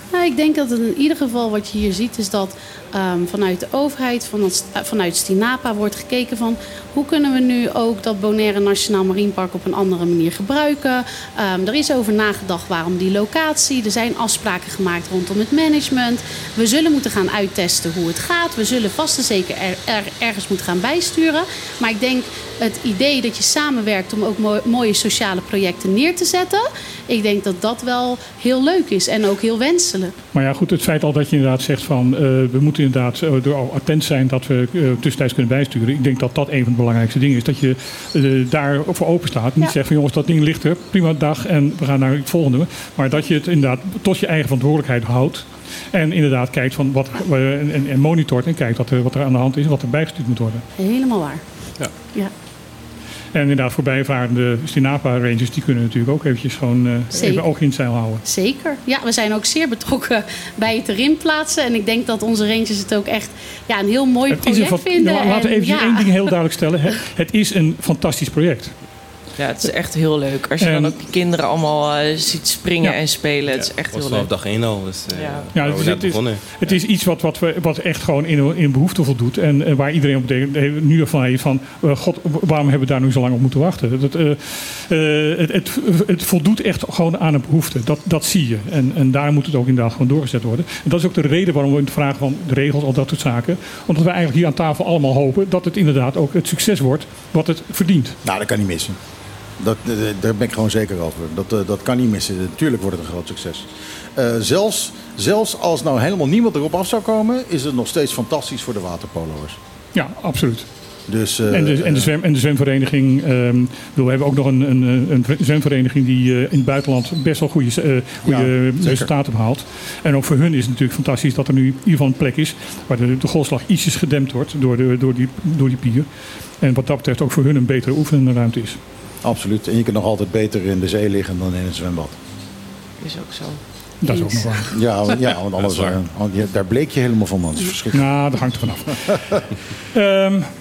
Nou, ik denk dat het in ieder geval wat je hier ziet is dat ehm, vanuit de overheid, vanuit, vanuit Stinapa wordt gekeken van hoe kunnen we nu ook dat Bonaire Nationaal Marinepark op een andere manier gebruiken. Ehm, er is over nagedacht waarom die locatie. Er zijn afspraken gemaakt rondom het management. We zullen moeten gaan uittesten hoe het gaat. We zullen vast en zeker er, er- ergens moeten gaan bijsturen. Maar ik denk het idee dat je samenwerkt om ook mo- mooie sociale projecten neer te zetten. Ik denk dat dat wel heel leuk is en ook heel wenselijk. Maar ja, goed, het feit al dat je inderdaad zegt van... eh, we moeten inderdaad al attent zijn dat we eh, tussentijds kunnen bijsturen. Ik denk dat dat een van de belangrijkste dingen is. Dat je eh, daar voor open staat. Niet Ja. zegt van jongens, dat ding ligt er. Prima dag en we gaan naar het volgende. Maar dat je het inderdaad tot je eigen verantwoordelijkheid houdt. En inderdaad kijkt van wat, en, en monitort en kijkt wat er, wat er aan de hand is en wat er bijgestuurd moet worden. Helemaal waar. Ja. Ja. En inderdaad, voorbijvarende Stinapa Rangers, die kunnen natuurlijk ook eventjes gewoon eh, even oog in het zeil houden. Zeker. Ja, we zijn ook zeer betrokken bij het erin plaatsen. En ik denk dat onze rangers het ook echt ja, een heel mooi Het is een project vinden. Laten we En even ja. één ding heel duidelijk stellen. Het is een fantastisch project. Ja, het is echt heel leuk. Als je En- dan ook die kinderen allemaal eh, ziet springen Ja. en spelen. Het is echt heel vanaf leuk. dag één al. Dus, eh, Ja. Ja, waar het we is, het is, begonnen. het is iets wat, wat, we, wat echt gewoon in, in behoefte voldoet. En eh, waar iedereen op de, de- nu van heeft van... eh, God, waarom hebben we daar nu zo lang op moeten wachten? Dat, eh, eh, het, het, het voldoet echt gewoon aan een behoefte. Dat, dat zie je. En, en daar moet het ook inderdaad gewoon doorgezet worden. En dat is ook de reden waarom we het vragen van de regels, al dat soort zaken. Omdat we eigenlijk hier aan tafel allemaal hopen... dat het inderdaad ook het succes wordt wat het verdient. Nou, dat kan niet missen. Dat, eh, daar ben ik gewoon zeker over. Dat, eh, dat kan niet missen. Natuurlijk wordt het een groot succes. Eh, zelfs, zelfs als nou helemaal niemand erop af zou komen, is het nog steeds fantastisch voor de waterpolo'ers. Ja, absoluut. Dus, en, de, en, de zwem, en de zwemvereniging. ehm, we hebben ook nog een, een, een zwemvereniging die in het buitenland best wel goede, goede Ja, resultaten behaalt. En ook voor hun is het natuurlijk fantastisch dat er nu in ieder geval een plek is waar de, de golfslag ietsjes gedempt wordt door, de, door, die, door die pier. En wat dat betreft ook voor hun een betere oefenruimte is. Absoluut. En je kunt nog altijd beter in de zee liggen dan in het zwembad. Is ook zo. Dat is ook nog waar. Ja, want- ja want anders, eh, daar bleek je helemaal van. man. Dat is verschrikkelijk. Nou, dat hangt er vanaf. Ehm